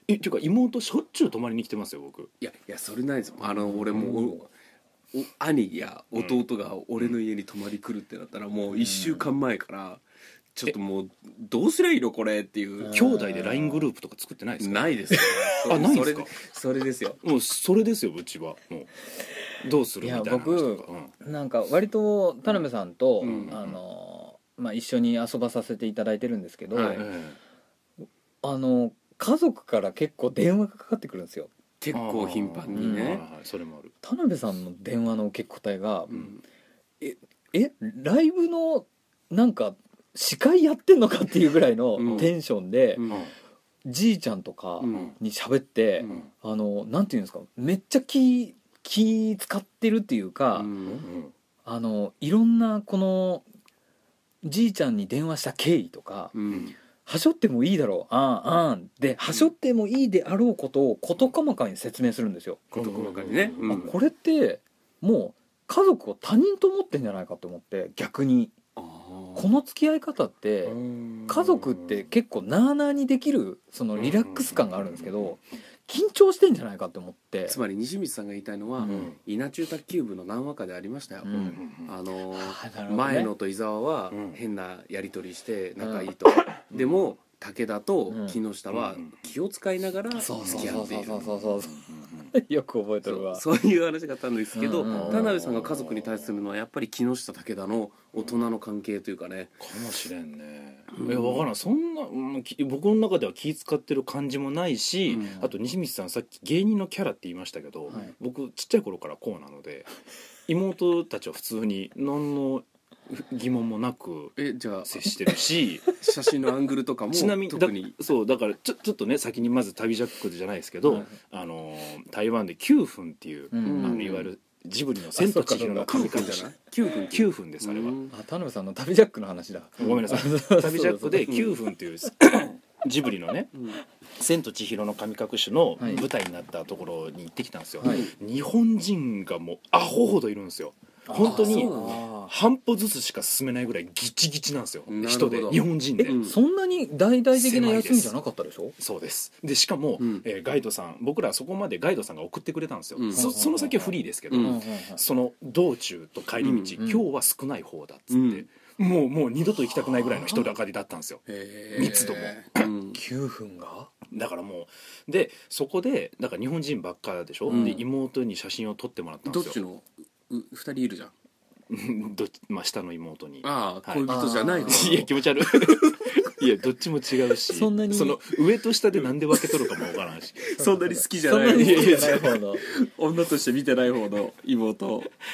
えっていうか妹しょっちゅう泊まりに来てますよ僕いやいやそれないですよあの俺もうおお兄や弟が俺の家に泊まり来るってなったらもう1週間前からちょっともうどうすりゃいいのこれっていううん兄弟で LINE グループとか作ってないですかないですよあないんすかそれそれですよもうそれですようちはもうどうするいみやたいな話とかうんなんか割と田辺さんとうんあのまあ一緒に遊ばさせていただいてるんですけどはいえあの家族から結構電話がかかってくるんですよ結構頻繁えにはいねはいそれもある田辺さんの電話の受け答えがううんんえライブのなんか司会やってんのかっていうぐらいのうんテンションで、うんじいちゃんとかうんに喋って、うんあのなんていうんですかめっちゃ気気使ってるっていうか、うんあのいろんなこのじいちゃんに電話した経緯とか、うんはしょってもいいだろうあんあんではしょってもいいであろうことを事細かに説明するんですよ。事細かにねうんうあんこれってもう家族を他人と思ってんじゃないかと思って逆にあこーの付き合い方って、うん家族って結構なあなあにできるそのリラックス感があるんですけど緊張してんじゃないかって思ってつまり西光さんが言いたいのはうん稲中卓球部の何話かでありましたようんあのーあーなるほどね前野と伊沢はうん変なやり取りして仲いい と、でも武田と木下はうん気を使いながら付そうそうき合そうっていうそるそうそうそうそうんうよく覚えてるわそうそういう話があったんですけど、うんうん田辺さんが家族に対するのはやっぱり木下武田の大人の関係というかね、かもしれんねうんいや分からんそんな、うん、き僕の中では気使ってる感じもないし、うんあと西光さんさっき芸人のキャラって言いましたけど、はい僕ちっちゃい頃からこうなので妹たちは普通に何の疑問もなくえじゃあ接してるし写真のアングルと かもちなみにだ特にそうだからちょちょっとね先にまず「旅ジャック」じゃないですけど、はいあのー台湾で9分っていう、うあんのいわゆるジブリの「千と千尋の神9隠分しじゃない9分」 9分ですあれは。うんあ田辺さんの旅ジャックの話だ ごめんなさい「旅ジャック」で9分っていうジブリのねうん「千と千尋の神隠し」のはい舞台になったところに行ってきたんですよ、はい日本人がもうアホほどいるんですよ本当にあそうなんだ半歩ずつしか進めないぐらいギチギチなんですよなるほ人どで日本人で、うんそんなに大々的な休みじゃなかったでしょそうですでしかも、うんえーガイドさん僕らそこまでガイドさんが送ってくれたんですよ、うんそその先はフリーですけど、うんその道中と帰り道、うん今日は少ない方だっつって、もうもう二度と行きたくないぐらいの人だかりだったんですよへー密度も うん9分がだからもうでそこでだから日本人ばっかでしょ、うんで妹に写真を撮ってもらったんでどっすよちのう二人いるじゃんうん どっちまあ、下の妹にああはい恋人じゃないのあーいや気持ち悪い いやどっちも違うしそんなにの上と下でなんで分けとるかもわからんし そんなに好きじゃそんななにい好きじゃない方の女として見てない方の妹